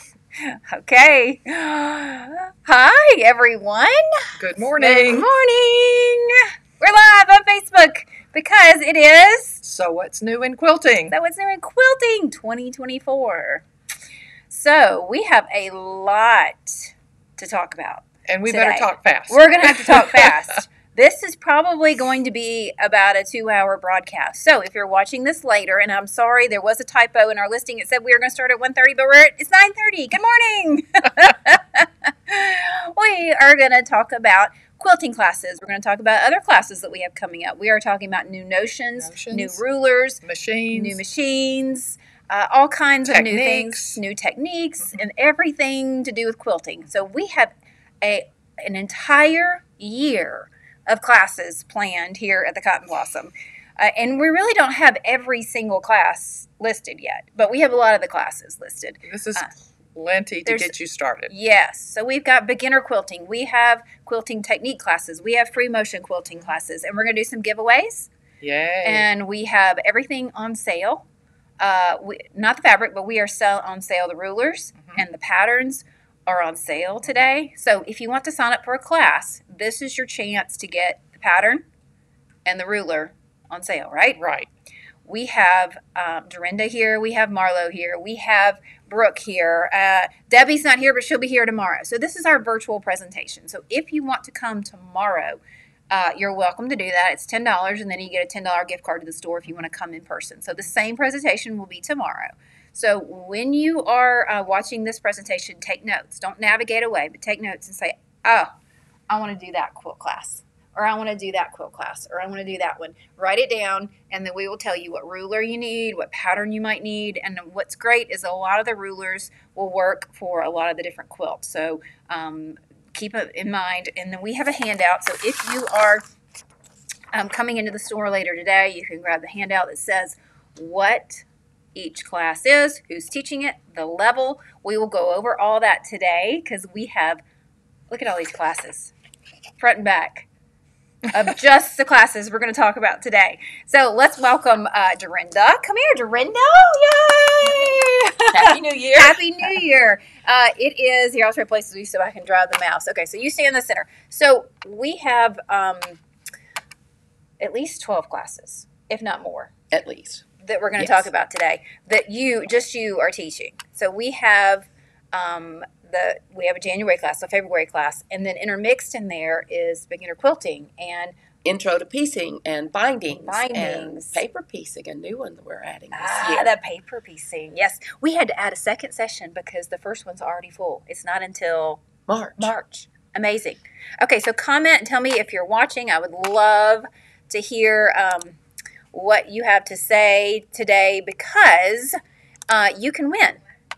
Okay. Hi, everyone. Good morning. Good morning. We're live on Facebook because it is So, what's new in quilting? So What's New in Quilting 2024. So we have a lot to talk about. And we today. better talk fast. We're going to have to talk fast. This is probably going to be about a two hour broadcast. So if you're watching this later, and I'm sorry, there was a typo in our listing. It said we were going to start at 1.30, but we're at, it's 9.30. Good morning. we are going to talk about quilting classes. We're going to talk about other classes that we have coming up. We are talking about new notions, Notions. new rulers, Machines. new machines, uh, all kinds of new things, new techniques, and everything to do with quilting. So we have a an entire year of classes planned here at the Cotton Blossom. Uh, and we really don't have every single class listed yet, but we have a lot of the classes listed. this is uh, plenty to get you started. Yes. So we've got beginner quilting. We have quilting technique classes. We have free motion quilting classes. And we're going to do some giveaways Yay. and we have everything on sale. Uh, we, not the fabric, but we are sell on sale the rulers Mhm. and the patterns are on sale today. So if you want to sign up for a class, this is your chance to get the pattern and the ruler on sale, right? right. We have um, Dorinda here. We have Marlo here. We have Brooke here. Uh, Debbie's not here, but she'll be here tomorrow. So this is our virtual presentation. So if you want to come tomorrow, uh, you're welcome to do that. It's ten dollars, and then you get a ten dollar gift card to the store if you want to come in person. So the same presentation will be tomorrow. So when you are uh, watching this presentation, take notes. Don't navigate away, but take notes and say, "Oh, I want to do that quilt class." Or I want to do that quilt class, or I want to do that one. Write it down, and then we will tell you what ruler you need, what pattern you might need. And what's great is a lot of the rulers will work for a lot of the different quilts. So um, keep it in mind. And then we have a handout. So if you are um, coming into the store later today, you can grab the handout that says what each class is, who's teaching it, the level. We will go over all that today because we have, look at all these classes, front and back. Of just the classes we're going to talk about today. So let's welcome uh, Dorinda. Come here, Dorinda. Yay! Happy New Year. Happy New Year. Uh, it is, here, I'll try places you so I can drive the mouse. Okay, so you stay in the center. So we have um, at least 12 classes, if not more, At least. that we're going to Yes. talk about today that you, just you, are teaching. So we have. Um, the, we have a January class, a February class, and then intermixed in there is beginner quilting and Intro to piecing and bindings. Bindings. And paper piecing, a new one that we're adding this ah, year. the paper piecing. Yes, we had to add a second session because the first one's already full. It's not until March. March. Amazing. Okay, so comment and tell me if you're watching. I would love to hear um, what you have to say today because uh, you can win.